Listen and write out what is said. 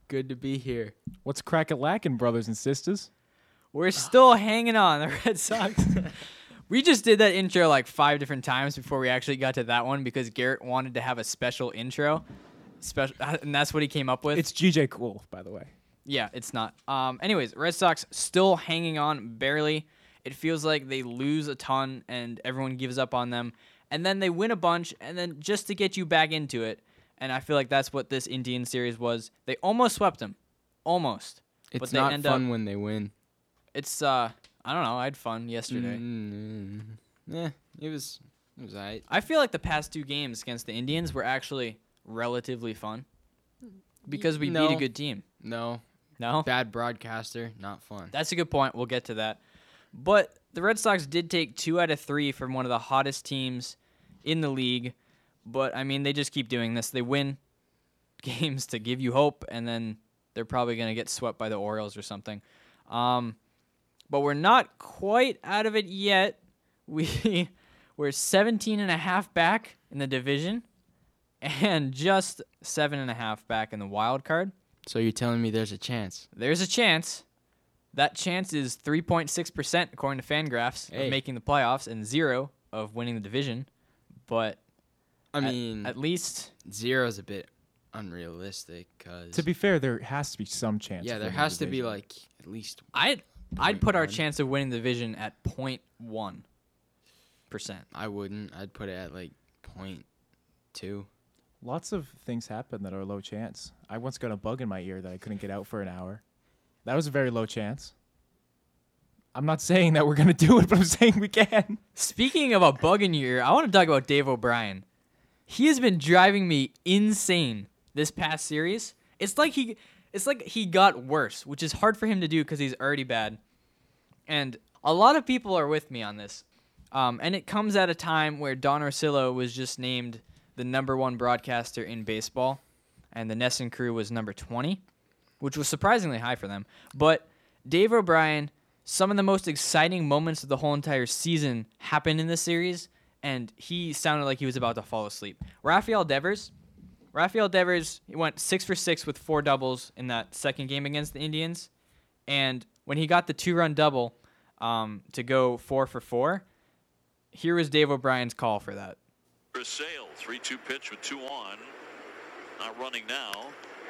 Good to be here. What's crack a lacking, brothers and sisters? We're still hanging on the Red Sox. we just did that intro like five different times before we actually got to that one because Garrett wanted to have a special intro, special, and that's what he came up with. It's GJ Cool, by the way. Yeah, it's not. Um, anyways, Red Sox still hanging on barely. It feels like they lose a ton and everyone gives up on them. And then they win a bunch and then just to get you back into it. And I feel like that's what this Indian series was. They almost swept them. Almost. It's they not end fun up- when they win. It's uh I don't know, I had fun yesterday. Mm, yeah, it was it was alright. I feel like the past two games against the Indians were actually relatively fun. Because we beat no. a good team. No, No? bad broadcaster, not fun. That's a good point. We'll get to that. But the Red Sox did take two out of three from one of the hottest teams in the league. But I mean, they just keep doing this. They win games to give you hope, and then they're probably going to get swept by the Orioles or something. Um, but we're not quite out of it yet. We we're 17 and a half back in the division, and just seven and a half back in the wild card so you're telling me there's a chance? there's a chance. That chance is 3.6% according to Fangraphs Hey. of making the playoffs and zero of winning the division. But I at- mean, at, least zero's a bit unrealistic because To be fair, there has to be some chance. yeah, of there winning has the to be division. like at least I'd I'd put our 0.1. chance of winning the division at 0.1%. I wouldn't. I'd put it at like point two. lots of things happen that are low chance. I once got a bug in my ear that I couldn't get out for an hour. That was a very low chance. I'm not saying that we're gonna do it, but I'm saying we can. Speaking of a bug in your ear, I want to talk about Dave O'Brien. He has been driving me insane this past series. It's like he it's like he got worse, which is hard for him to do cuz he's already bad. And a lot of people are with me on this. Um, and it comes at a time where Don Orsillo was just named the number one broadcaster in baseball, and the Nesson crew was number 20, which was surprisingly high for them. But Dave O'Brien, some of the most exciting moments of the whole entire season happened in this series, and he sounded like he was about to fall asleep. Rafael Devers, Rafael Devers he went six for six with four doubles in that second game against the Indians, and when he got the two-run double um, to go four for four, here was Dave O'Brien's call for that. For Sale, 3 2 pitch with two on. Not running now.